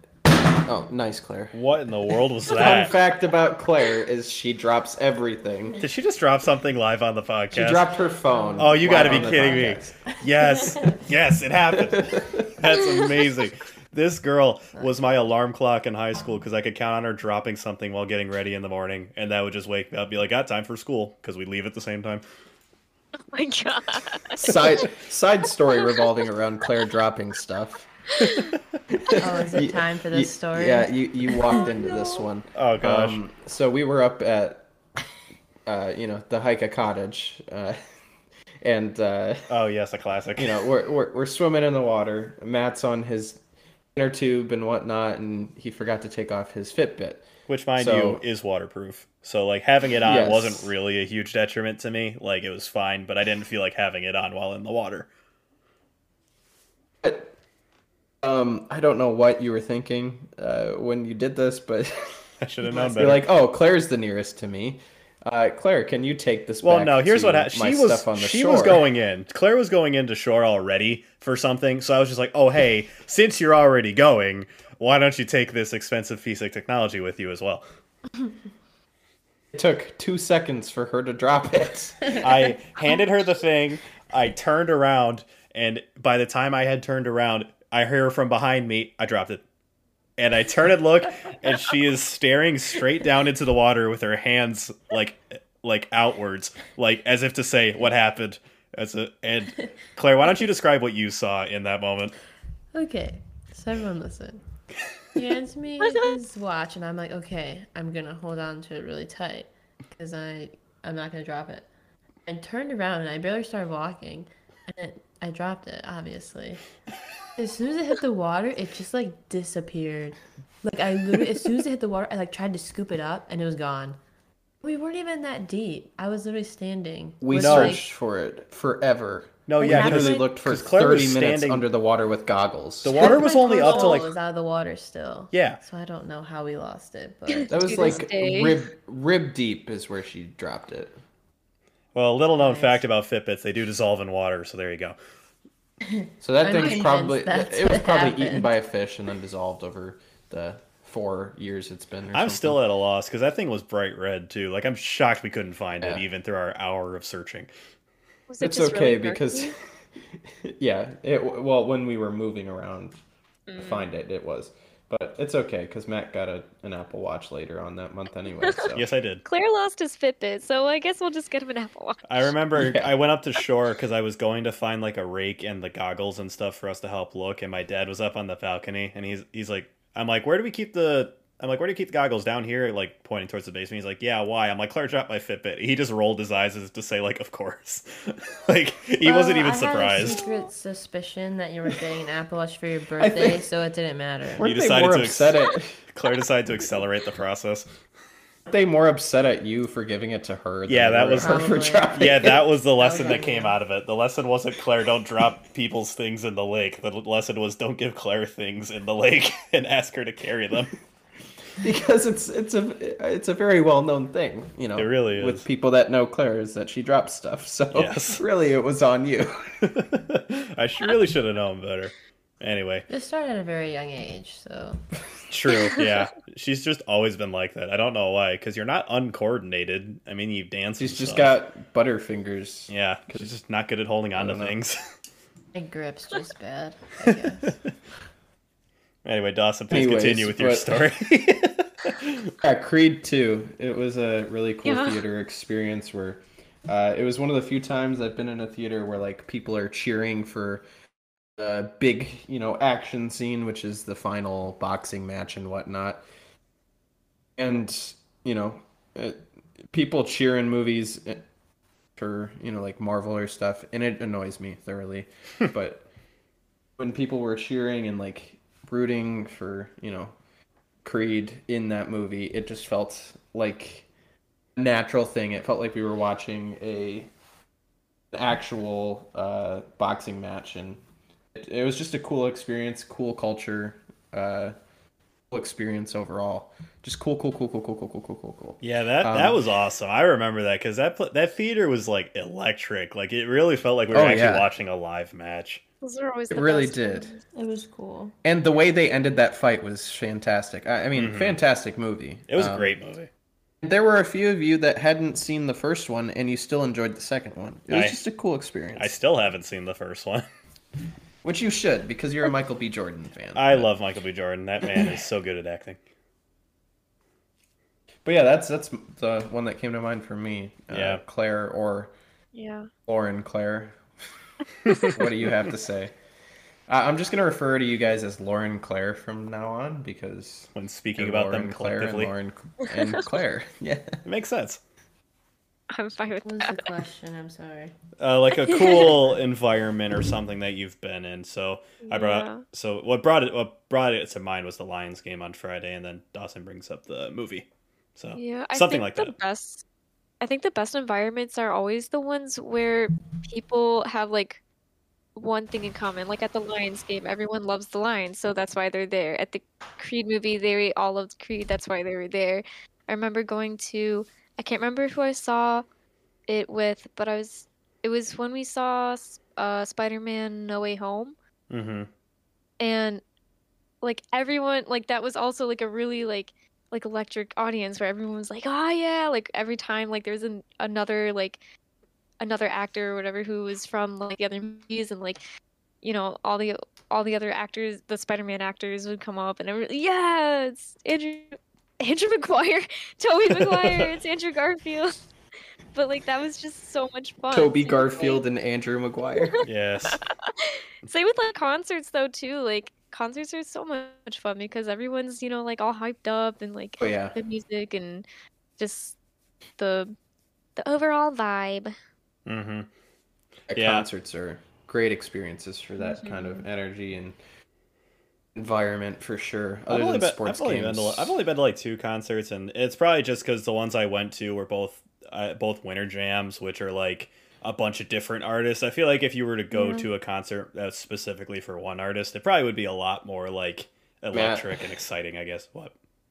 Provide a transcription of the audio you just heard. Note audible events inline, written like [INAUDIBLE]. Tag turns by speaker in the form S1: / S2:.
S1: oh, nice, Claire.
S2: What in the world
S1: [LAUGHS]
S2: was
S1: Fun
S2: that?
S1: fact about Claire is she drops everything.
S2: Did she just drop something live on the podcast?
S1: She dropped her phone.
S2: Oh, you
S1: live
S2: gotta be
S1: on the
S2: kidding me.
S1: podcast.
S2: Yes, yes, it happened. That's amazing. This girl was my alarm clock in high school because I could count on her dropping something while getting ready in the morning, and that would just wake me up, be like, "Got time for school?" Because we leave at the same time.
S3: Oh my god.
S1: Side side story revolving around Claire dropping stuff.
S4: Oh,
S1: [LAUGHS]
S4: is it time for this story?
S1: Yeah, you you walked into this one.
S2: Oh gosh.
S1: Um, so we were up at, uh, you know, the Hika Cottage, uh, [LAUGHS] and uh,
S2: oh yes, a classic.
S1: you know we're, we're we're swimming in the water. Matt's on his inner tube and whatnot, and he forgot to take off his Fitbit.
S2: which mind
S1: so-
S2: you is waterproof. So like having it on
S1: Yes.
S2: wasn't really a huge detriment to me. Like it was fine, but I didn't feel like having it on while in the water. [LAUGHS]
S1: But, um, I don't know what you were thinking uh, when you did this, but [LAUGHS]
S2: I should have known better.
S1: you're like, oh, Claire's the nearest to me. Uh, Claire, can you take this?
S2: Well,
S1: back
S2: no. Here's
S1: to
S2: what ha-
S1: my
S2: she was.
S1: stuff on the
S2: she
S1: shore?
S2: was going in. Claire was going into shore already for something. So I was just like, "Oh, hey, since you're already going, why don't you take this expensive piece of technology with you as well?"
S1: It took two seconds for her to drop it. [LAUGHS]
S2: I handed her the thing. I turned around, and by the time I had turned around, I hear from behind me. I dropped it, and I turn and look, and she is staring straight down into the water with her hands like like outwards, like as if to say, "What happened?" As a, and Claire, why don't you describe what you saw in that moment?
S4: Okay, so everyone listen. He hands me his watch, and I'm like, okay, I'm gonna hold on to it really tight because I I'm not gonna drop it. I turned around and I barely started walking, and it, I dropped it, obviously. As soon as it hit the water, it just like disappeared. Like I literally, as soon as it hit the water, I like tried to scoop it up and it was gone. We weren't even that deep. I was literally standing.
S1: We
S4: with,
S2: No.
S4: like-
S1: searched for it forever.
S2: No,
S4: What
S2: yeah,
S1: I
S4: happened?
S2: because
S1: literally looked for
S2: 'cause Claire was
S1: 30 minutes
S2: standing-
S1: under the water with goggles.
S2: the water was
S4: my
S2: only up to
S4: console
S2: like
S4: was out of the water still.
S2: yeah,
S4: So I don't know how we lost it, but
S1: that was
S3: to
S1: like
S3: this day.
S1: rib rib deep is where she dropped it.
S2: Well, little known
S4: Nice.
S2: fact about Fitbits, they do dissolve in water, so there you go.
S1: So that
S4: I'm
S1: thing's
S4: convinced
S1: probably
S4: that's
S1: it was
S4: what
S1: probably eaten
S4: happened.
S1: by a fish and then dissolved over the four years it's been. Or
S2: I'm
S1: something.
S2: still at a loss because that thing was bright red too. Like I'm shocked we couldn't find it
S1: Yeah.
S2: even through our hour of searching.
S3: Was it
S1: It's
S3: just
S1: okay
S3: really
S1: because, [LAUGHS]
S3: murky?
S1: yeah. It well when we were moving around, to
S3: Mm.
S1: find it it was, but it's okay because Matt got a, an Apple Watch later on that month anyway. So.
S2: Yes, I did.
S3: Claire lost his Fitbit, so I guess we'll just get him an Apple Watch.
S2: I remember
S1: [LAUGHS] Yeah.
S2: I went up to shore because I was going to find like a rake and the goggles and stuff for us to help look, and my dad was up on the balcony, and he's he's like, I'm like, where do we keep the I'm like, where do you keep the goggles down here? Like pointing towards the basement. He's like, yeah, why? I'm like, Claire dropped my Fitbit. He just rolled his eyes as if to say like, of course. [LAUGHS] like he wasn't
S4: Well,
S2: even
S4: I had a [LAUGHS]
S2: surprised.
S4: secret suspicion that you were getting an Apple Watch
S2: [LAUGHS]
S4: for your
S1: I
S4: birthday,
S1: think-
S4: so it didn't matter.
S1: Weren't they
S2: decided
S1: more
S2: to
S1: upset at
S2: Claire decided to accelerate the process.
S1: weren't they more upset at you for giving it to her? than
S2: Yeah,
S1: they
S2: that
S1: were
S2: was-
S1: at her for
S4: Probably.
S1: dropping.
S2: Yeah, [LAUGHS] that was the lesson
S4: Okay.
S2: that came out of it. The lesson wasn't Claire don't drop people's things in the lake. The lesson was don't give Claire things in the lake [LAUGHS] and ask her to carry them.
S1: [LAUGHS]
S2: [LAUGHS]
S1: because it's it's a it's a very well known thing, you know.
S2: It really is.
S1: with people that know Claire is that she drops stuff. [LAUGHS] So
S2: Yes.
S1: really, it was on you.
S2: I sh- really should have known better. Anyway,
S4: This started at a very young age, so
S2: true. Yeah, [LAUGHS] she's just always been like that. I don't know why, because you're not uncoordinated. I mean, you dance. and
S1: She's just
S2: stuff.
S1: got butterfingers.
S2: Yeah, she's just not good at holding on to
S1: don't know.
S2: things. [LAUGHS]
S4: my grip's just bad. I guess.
S2: anyway, Dawson, please
S1: Anyways,
S2: continue with your
S1: but-
S2: story.
S1: [LAUGHS] Yeah, Creed 2. It was a really cool
S3: Yeah.
S1: theater experience where uh, it was one of the few times I've been in a theater where like people are cheering for a big, you know, action scene, which is the final boxing match and whatnot. And, you know, it, people cheer in movies uh, for, you know, like Marvel or stuff, and it annoys me thoroughly. but when people were cheering and like rooting for, you know, Creed in that movie, it just felt like a natural thing. It felt like we were watching a an actual uh, boxing match, and it, it was just a cool experience, cool culture, uh, cool experience overall. Just cool, cool, cool, cool, cool, cool, cool, cool, cool, cool.
S2: yeah, that
S1: Um,
S2: that was awesome. I remember that because that pl- that theater was like electric. Like it really felt like we were
S1: Oh,
S2: actually
S1: yeah.
S2: watching a live match.
S3: Those are always
S1: It
S3: the
S1: really
S3: best
S1: did.
S3: ones.
S4: It was cool.
S1: And the way they ended that fight was fantastic. I, I mean,
S2: Mhm.
S1: fantastic movie.
S2: It was
S1: Um,
S2: a great movie.
S1: There were a few of you that hadn't seen the first one, and you still enjoyed the second one. It was
S2: I-
S1: just a cool experience.
S2: I still haven't seen the first one. [LAUGHS]
S1: Which you should, because you're a Michael B. Jordan fan.
S2: I love Michael B. Jordan. That man is so good at acting.
S1: But yeah, that's that's the one that came to mind for me. Uh,
S2: Yeah.
S1: Claire or
S3: Yeah.
S1: Lauren
S2: [LAUGHS]
S1: Claire. what do you have to say? Uh, I'm just gonna refer to you guys as Lauren Claire from now on because
S2: When speaking
S1: you're
S2: about
S1: Lauren
S2: them
S1: Claire and
S2: collectively,
S1: Lauren and Claire. Yeah.
S2: it makes sense.
S3: I'm fine with
S4: What was
S3: that.
S4: the question? I'm sorry.
S2: uh, like a cool environment or something that you've been in. So I brought
S3: Yeah.
S2: so what brought it what brought it to mind was the Lions game on Friday, and then Dawson brings up the movie. So
S3: Yeah, I
S2: Something like
S3: think the
S2: that.
S3: best I think the best environments are always the ones where people have like one thing in common. Like at the Lions game, everyone loves the Lions, so that's why they're there. At the Creed movie, they all loved Creed, that's why they were there. I remember going to I can't remember who I saw it with, but I was it was when we saw uh Spider-Man No Way Home
S2: mm-hmm.
S3: and like everyone like that was also like a really like like electric audience where everyone was like oh yeah like every time like there's an, another like another actor or whatever who was from like the other movies and like you know all the all the other actors the spider-man actors would come up and everyone yeah it's andrew andrew mcguire [LAUGHS] toby mcguire it's andrew garfield [LAUGHS] but like that was just so much
S1: Toby
S3: fun Same with, like,
S1: Garfield and Andrew McGuire. [LAUGHS]
S2: yes,
S3: same with like concerts though too. Like concerts are so much fun because everyone's you know like all hyped up and like
S1: Oh yeah.
S3: the music and just the the overall vibe.
S2: mm-hmm.
S1: Yeah,
S2: Yeah.
S1: Concerts are great experiences for that kind of energy and environment for sure. Other
S2: I've only
S1: than
S2: been,
S1: sports
S2: I've only
S1: games,
S2: Been to, I've only been to like two concerts, and it's probably just because the ones I went to were both uh, both winter jams, which are like a bunch of different artists. I feel like if you were to go
S3: Yeah.
S2: to a concert that's specifically for one artist, it probably would be a lot more like electric and exciting. I guess what